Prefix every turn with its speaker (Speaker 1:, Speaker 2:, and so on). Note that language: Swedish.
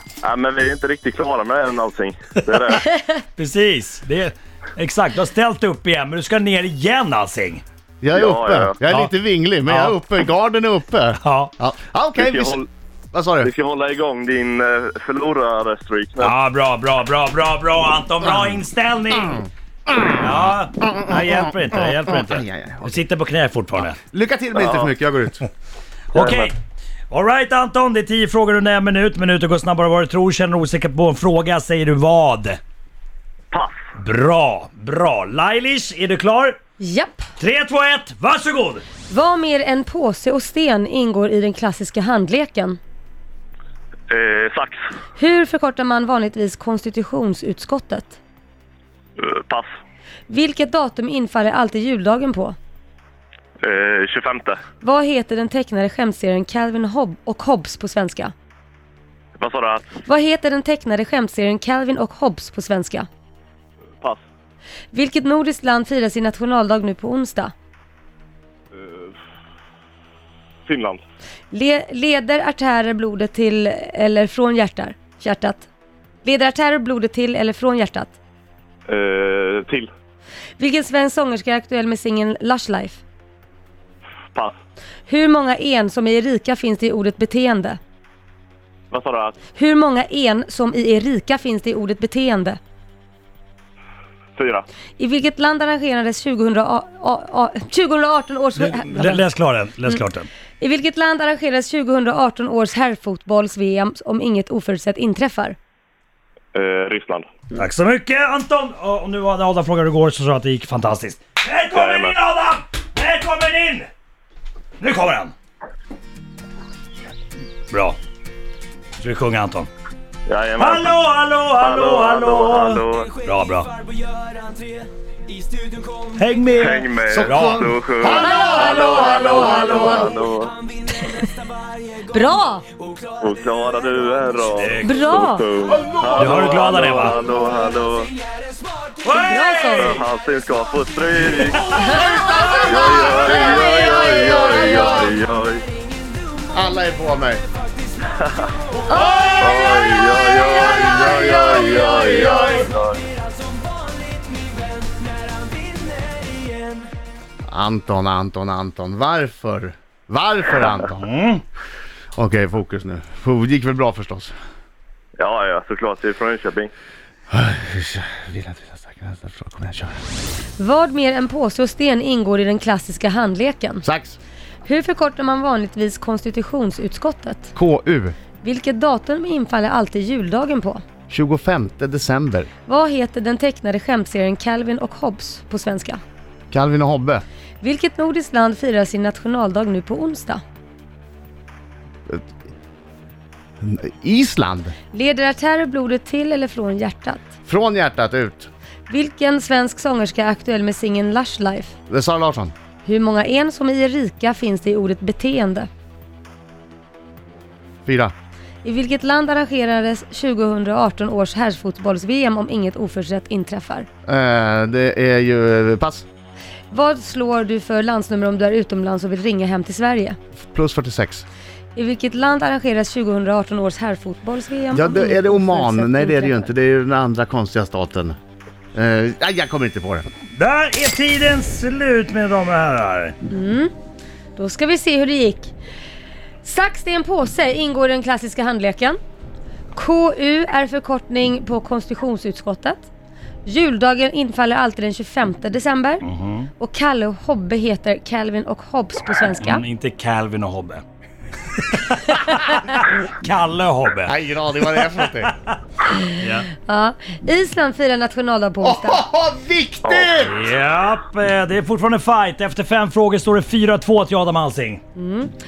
Speaker 1: Nej, men vi är inte riktigt klara med än allting. Det är det.
Speaker 2: Precis. Det är, exakt, du har ställt upp igen men du ska ner igen Alsing.
Speaker 3: Jag är
Speaker 1: Ja,
Speaker 3: uppe.
Speaker 1: ja, ja.
Speaker 3: Jag är
Speaker 2: Ja.
Speaker 3: lite vinglig, men jag är
Speaker 2: Ja.
Speaker 3: uppe. Garden är uppe.
Speaker 2: Ja.
Speaker 3: Ja, ja okej.
Speaker 1: Vi ska,
Speaker 3: vi s-
Speaker 1: hålla,
Speaker 3: Vad sa
Speaker 1: vi
Speaker 3: du?
Speaker 1: ska hålla igång din eh, förlorarstreak nu.
Speaker 2: Ja, bra, bra, bra, bra, bra Anton. Bra inställning. Ja, det hjälper inte. Det hjälper
Speaker 3: Aj, aj, aj,
Speaker 2: inte.
Speaker 3: okej.
Speaker 2: Du sitter på knä fortfarande.
Speaker 3: Lycka till men inte för mycket. Jag går ut.
Speaker 2: Okej. Alright Anton, det är tio frågor under en minut. Minuter går snabbare än vad du tror. Känner du osäker på en fråga säger du vad?
Speaker 1: Pass!
Speaker 2: Bra, bra. Lailish, är du klar?
Speaker 4: Japp!
Speaker 2: 3, 2, 1, varsågod!
Speaker 4: Vad mer än påse och sten ingår i den klassiska handleken?
Speaker 1: Eh, sax.
Speaker 4: Hur förkortar man vanligtvis konstitutionsutskottet?
Speaker 1: Eh, pass.
Speaker 4: Vilket datum infaller alltid juldagen på?
Speaker 1: Eh, 25.
Speaker 4: Vad heter den tecknade skämtserien Calvin Hobb och Hobbes på svenska?
Speaker 1: Vad sa du? att-
Speaker 4: Vad heter den tecknade skämtserien Calvin och Hobbes på svenska?
Speaker 1: Pass.
Speaker 4: Vilket nordiskt land firar sin nationaldag nu på onsdag?
Speaker 1: Eh, Finland.
Speaker 4: Le- leder artärer blodet till eller från hjärtat? hjärtat? Leder artärer blodet till eller från hjärtat?
Speaker 1: Eh, till.
Speaker 4: Vilken svensk sångerska är aktuell med singeln Lush Life?
Speaker 1: Pass.
Speaker 4: Hur många en som i Erika finns det i ordet beteende?
Speaker 1: Vad sa du? att-
Speaker 4: Hur många en som i Erika finns det i ordet beteende?
Speaker 1: Fyra.
Speaker 4: I vilket land arrangerades 2000, a- a- a- 2018 års...
Speaker 2: Lä- Läs klart den. Läs klart den.
Speaker 4: I vilket land arrangerades 2018 års herrfotbolls-VM om inget oförutsett inträffar?
Speaker 1: Eh, Ryssland.
Speaker 2: Tack så mycket Anton! Och och nu hade Adam frågat hur det går så sa jag att det gick fantastiskt. Här kommer
Speaker 1: Jajamän.
Speaker 2: in Adam! Här kommer in! Nu kommer han! Bra. Ska vi sjunga Anton?
Speaker 1: Jajamän.
Speaker 2: Hallå, hallå, hallå, hallå! Bra, bra. Häng med!
Speaker 1: Häng med.
Speaker 3: Så
Speaker 2: bra.
Speaker 1: Så sjung.
Speaker 4: Hallå, hallå, hallå!
Speaker 1: Hallå.
Speaker 4: Bra!
Speaker 1: Och klarar du en rad.
Speaker 4: Bra!
Speaker 2: Du hör hur glada ni är, va?
Speaker 1: Hallå, hallå.
Speaker 4: Bra sång!
Speaker 1: Halsen ska få stryk. Oj, oj, oj, oj, oj, oj.
Speaker 3: Alla är på mig.
Speaker 1: Oj, oj, oj, oj, oj, oj, oj.
Speaker 3: Anton, Anton, Anton. Varför? Varför Anton? Okej, fokus nu. Puh, Det gick väl bra förstås?
Speaker 1: Ja, ja, såklart. Det är från Jönköping.
Speaker 3: Vila, vila, starka vänster. Kom igen, kör.
Speaker 4: Vad mer än påse och sten ingår i den klassiska handleken?
Speaker 3: Sax.
Speaker 4: Hur förkortar man vanligtvis konstitutionsutskottet?
Speaker 3: KU.
Speaker 4: Vilket datum infaller alltid juldagen på?
Speaker 3: 25 december.
Speaker 4: Vad heter den tecknade skämtserien Calvin och Hobbes på svenska?
Speaker 3: Calvin och Hobbe.
Speaker 4: Vilket nordiskt land firar sin nationaldag nu på onsdag?
Speaker 3: Island.
Speaker 4: Leder artärer blodet till eller från hjärtat?
Speaker 3: Från hjärtat ut.
Speaker 4: Vilken svensk sångerska är aktuell med singeln Lush Life?
Speaker 3: Det är Sara Larsson.
Speaker 4: Hur många en som i Erika finns det i ordet beteende?
Speaker 3: Fyra.
Speaker 4: I vilket land arrangerades 2018 års herrfotbolls-VM om inget oförutsett inträffar?
Speaker 3: Eh, det är ju eh, pass.
Speaker 4: Vad slår du för landsnummer om du är utomlands och vill ringa hem till Sverige?
Speaker 3: Plus 46.
Speaker 4: I vilket land arrangeras 2018 års herrfotbolls-VM?
Speaker 3: Ja, det, är det Oman?
Speaker 4: Oförutsett
Speaker 3: Nej, det är det ju inte.
Speaker 4: inträffar.
Speaker 3: Det är ju den andra konstiga staten. Eh, nej, jag kommer inte på det.
Speaker 2: Där är tiden slut med de här.
Speaker 4: Då ska vi se hur det gick. Sax, sten, påse ingår i den klassiska handleken. KU är förkortning på konstitutionsutskottet. Juldagen infaller alltid den 25 december. Och Kalle och Hobbe heter Calvin och Hobbes på svenska.
Speaker 2: Mm, inte Calvin och Hobbe. Kalle och Hobbe.
Speaker 3: Nej, ingen aning vad det är för någonting.
Speaker 4: Ja. Island firar nationaldag på onsdag.
Speaker 3: Haha, viktigt!
Speaker 2: Japp, eh, det är fortfarande fight. Efter fem frågor står det 4-2 till Adam Alsing.